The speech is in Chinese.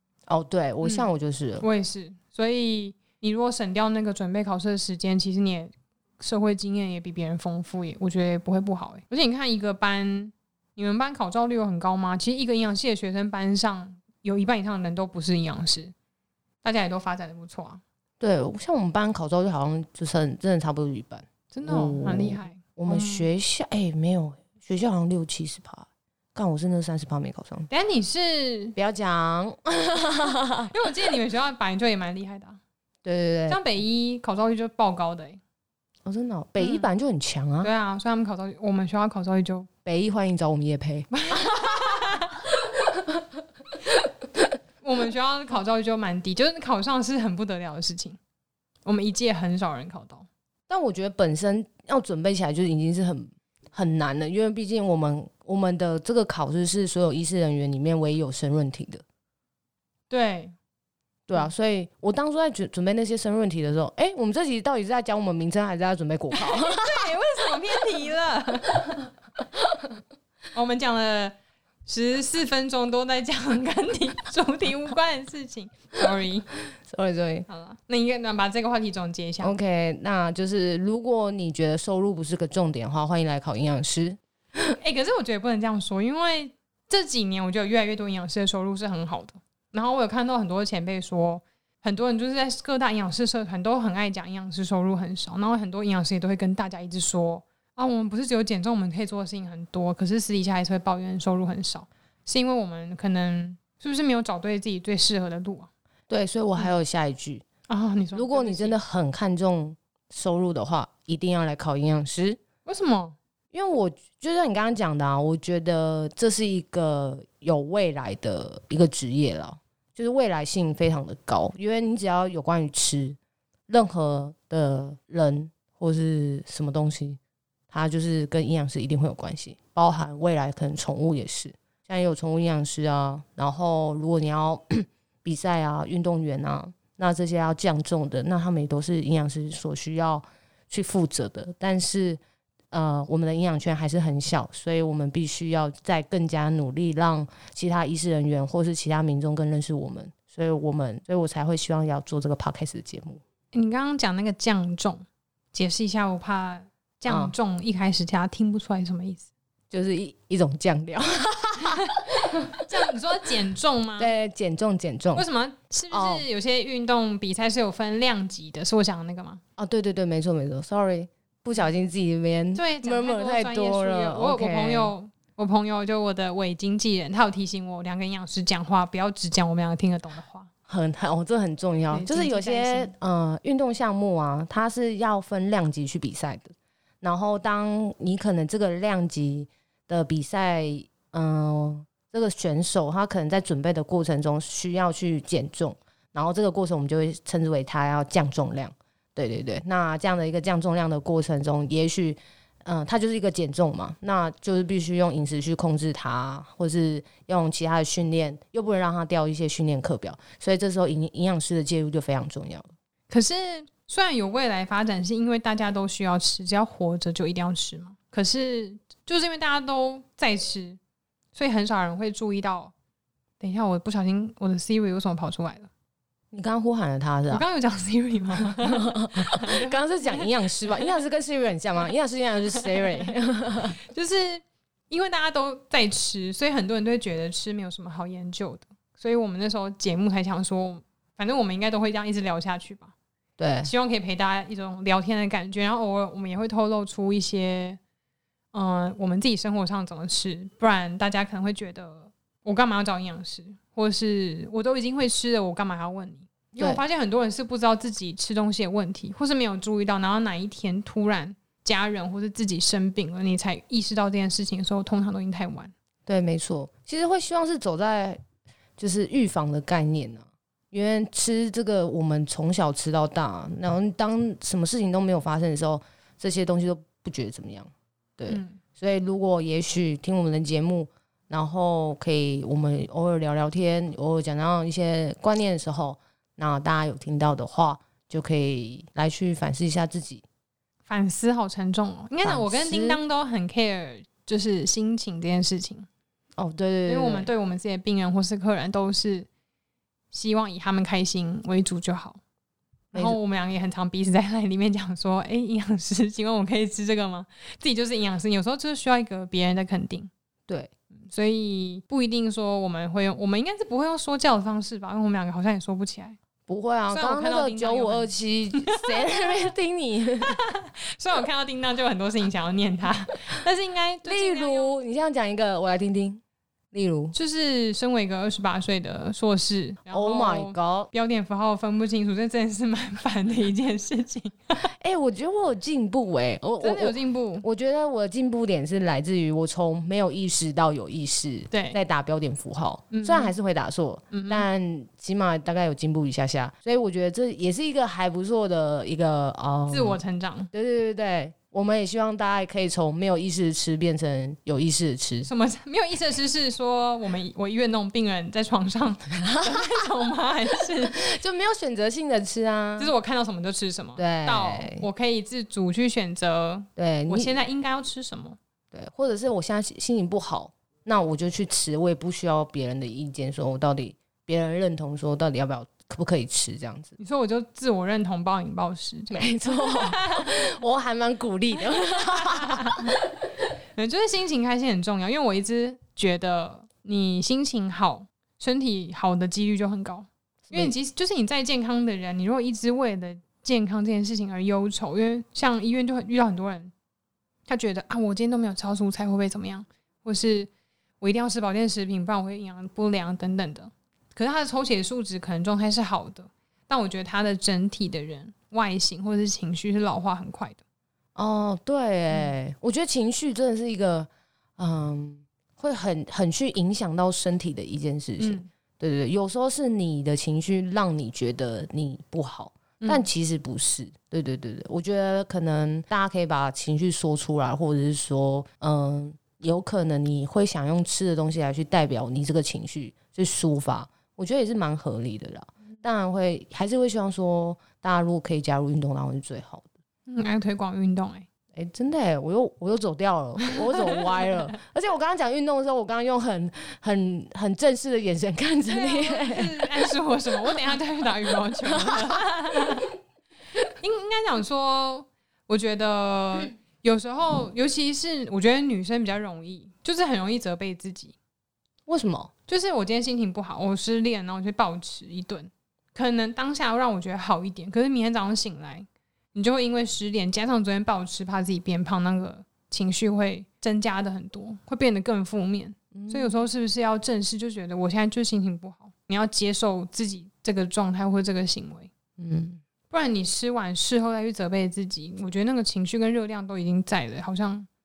哦，对我嗯像我就是了，我也是，所以你如果省掉那个准备考试的时间，其实你也社会经验也比别人丰富，也我觉得也不会不好、欸。而且你看一个班，你们班考照率有很高吗？其实一个营养系的学生班上有一半以上的人都不是营养师，大家也都发展的不错啊，对，像我们班考照就好像就剩真的差不多一半。真的、哦嗯很厉害。我们嗯学校哎、没有学校好像六七十趴，干我是那三十趴没考上。等一下你是，因不要讲，为我记得你们学校本来就也蛮厉害的、啊，对对对，像北医考照率就爆高的、欸，哦真的哦、北一嗯本来就很强啊，对啊，所以他们考照率，我们学校考照率就北一欢迎找我们叶培，我们学校的考照率就蛮低， 就是考上是很不得了的事情。我们一届很少人考到， 但我觉得本身要准备起来就已经是很很难了，因为毕竟我们我们的这个考试是所有医师人员里面唯一有申论题的，对，对啊，嗯所以我当初在准准备那些申论题的时候，哎、我们这集到底是在讲我们名称，还是在准备国考？ 对，为什么偏题了？我们讲了十四分钟都在讲跟题 主题无关的事情，sorry。所以所以。好了，那应该那把这个话题总结一下。 OK，那就是如果你觉得收入不是个重点的话，欢迎来考营养师。哎、可是我觉得不能这样说，因为这几年我觉得有越来越多营养师的收入是很好的。然后我有看到很多前辈说，很多人就是在各大营养师社团都很爱讲营养师收入很少，然后很多营养师也都会跟大家一直说啊，我们不是只有减重，我们可以做的事情很多，可是私底下还是会抱怨收入很少，是因为我们可能是不是没有找对自己最适合的路啊？对，所以我还有下一句：啊，你说，如果你真的的很看重收入的话，一定要来考营养师。为什么？因为我就像你刚刚讲的啊，我觉得这是一个有未来的一个职业了，就是未来性非常的高，因为你只要有关于吃，任何的人或是什么东西，它就是跟营养师一定会有关系，包含未来可能宠物也是。像也有宠物营养师啊，然后如果你要 比赛啊、运动员啊，那这些要降重的，那他们也都是营养师所需要去负责的。但是，呃，我们的营养圈还是很小，所以我们必须要再更加努力，让其他医师人员或是其他民众更认识我们。所以我们，所以我才会希望要做这个 podcast 的节目。欸你刚刚讲那个降重，解释一下，我怕降嗯重一开始大家听不出来是什么意思。就是一 一种酱料，这样你说减重吗？。对，减重减重为什么？是不哦是有些运动比赛是有分量级的？是我讲的那个吗？啊，对对对，没错没错，sorry，不小心自己那边对，讲 murmur 太太专业术多语了我有我 OK 朋友，我朋友就我的伪经纪人，他有提醒我，两个营养师讲话不要只讲我们两个听得懂的话。很很哦，这很重要，对就是有经济带些薪呃运动项目啊，它是要分量级去比赛的。然后，当你可能这个量级的比赛，嗯、这个选手他可能在准备的过程中需要去减重，然后这个过程我们就会称之为他要降重量。对对对，那这样的一个降重量的过程中，也许，嗯、它就是一个减重嘛，那就是必须用饮食去控制它，或是用其他的训练，又不能让它掉一些训练课表，所以这时候营营养师的介入就非常重要了。可是虽然有未来发展，是因为大家都需要吃，只要活着就一定要吃嘛。可是就是因为大家都在吃，所以很少人会注意到。等一下，我不小心我的 Siri 为什么跑出来了？你刚刚呼喊了他是啊吧？我刚刚有讲 Siri 吗？ 刚刚是讲营养师吧？营养师跟 Siri 很像吗？营养师、营养师 Siri，就是因为大家都在吃，所以很多人都会觉得吃没有什么好研究的。所以我们那时候节目才想说，反正我们应该都会这样一直聊下去吧。 对希望可以陪大家一种聊天的感觉，然后偶尔我们也会透露出一些，嗯、我们自己生活上怎么吃，不然大家可能会觉得我干嘛要找营养师，或是我都已经会吃了，我干嘛还要问你？因为我对发现很多人是不知道自己吃东西的问题，或是没有注意到，然后哪一天突然家人或是自己生病了，你才意识到这件事情的时候，通常都已经太晚。对，没错。其实会希望是走在就是预防的概念呢、因为吃这个我们从小吃到大，然后当什么事情都没有发生的时候，这些东西都不觉得怎么样。对，嗯，所以如果也许听我们的节目，然后可以我们偶尔聊聊天，偶尔讲到一些观念的时候，那大家有听到的话，就可以来去反思一下自己。反思好沉重哦。应该讲我反跟思叮当都很 care，就是心情这件事情。哦，对对对，因为我们对我们自己的病人或是客人都是希望以他们开心为主就好。没然错后我们俩也很常彼此在 line 里面讲说：“哎、营养师，请问我可以吃这个吗？”自己就是营养师，有时候就是需要一个别人的肯定，嗯对所以不一定说我们会用，我们应该是不会用说教的方式吧，因为我们两个好像也说不起来。不会啊，虽然我刚刚看那到个叮九当有五很二七，谁在那边盯 你？虽然我看到叮当就有很多事情想要念他，但是应该就例尽量用如，你这样讲一个，我来听听。例如就是身为一个二十八岁的硕士然后，Oh my god！标点符号分不清楚，这真的是蛮烦的一件事情。哎、我觉得我有进步哎、 我我真的有我进步。我觉得我的进步点是来自于我从没有意识到有意识，对，在打标点符号，嗯虽然还是会打错，嗯但起码大概有进步一下下，所以我觉得这也是一个还不错的一个呃自我。成长。对对对对，我们也希望大家也可以从没有意识的吃变成有意识的吃。什么没有意思的是是说我们我医院那种病人在床上 的那种吗？还 是就没有选择性的吃啊就。是我看到什么就吃什么？对到我可以自主去选择对，我你现在应该要吃什么。对，或者是我现在心心情不好，那我就去吃，我也不需要别人的意见，说我到底别人认同说到底要不要可不可以吃这样子。你说我就自我认同暴饮暴食，这样没 错，我还蛮鼓励的。嗯，就是心情开心很重要，因为我一直觉得你心情好，身体好的几率就很高。因为你其实就是你再健康的人，你如果一直为了健康这件事情而忧愁，因为像医院就很遇到很多人，他觉得啊，我今天都没有吃到蔬菜，会不会怎么样？或是我一定要吃保健食品，不然我会营养不良等等的。可是他的抽血数值可能状态是好的，但我觉得他的整体的人外形或者是情绪是老化很快的。哦，对欸，我觉得情绪真的是一个，嗯，会很很去影响到身体的一件事情。嗯，对对对，有时候是你的情绪让你觉得你不好，嗯但其实不是。对对对对，我觉得可能大家可以把情绪说出来，或者是说，嗯，有可能你会想用吃的东西来去代表你这个情绪去抒发，我觉得也是蛮合理的啦。嗯当然会还是会希望说，大家如果可以加入运动，当然是最好的。嗯，还有推广运动、欸，哎，哎、真的、欸，我又我又走掉了，我又走歪了。 而且我刚刚讲运动的时候，我刚刚用很很很正式的眼神啊看着你、是暗示我什么？我等一下再去打羽毛球。 应应该讲说，我觉得有时候，尤其是我觉得女生比较容易，就是很容易责备自己。 为什么？就是我今天心情不好，我失恋，然后我去暴吃一顿，可能当下让我觉得好一点，可是明天早上醒来，你就会因为失恋，加上昨天暴吃，怕自己变胖，那个情绪会增加的很多，会变得更负面。所以有时候是不是要正视，就觉得我现在就心情不好，你要接受自己这个状态或这个行为，嗯，不然你吃完事后再去责备自己，我觉得那个情绪跟热量都已经在了，好像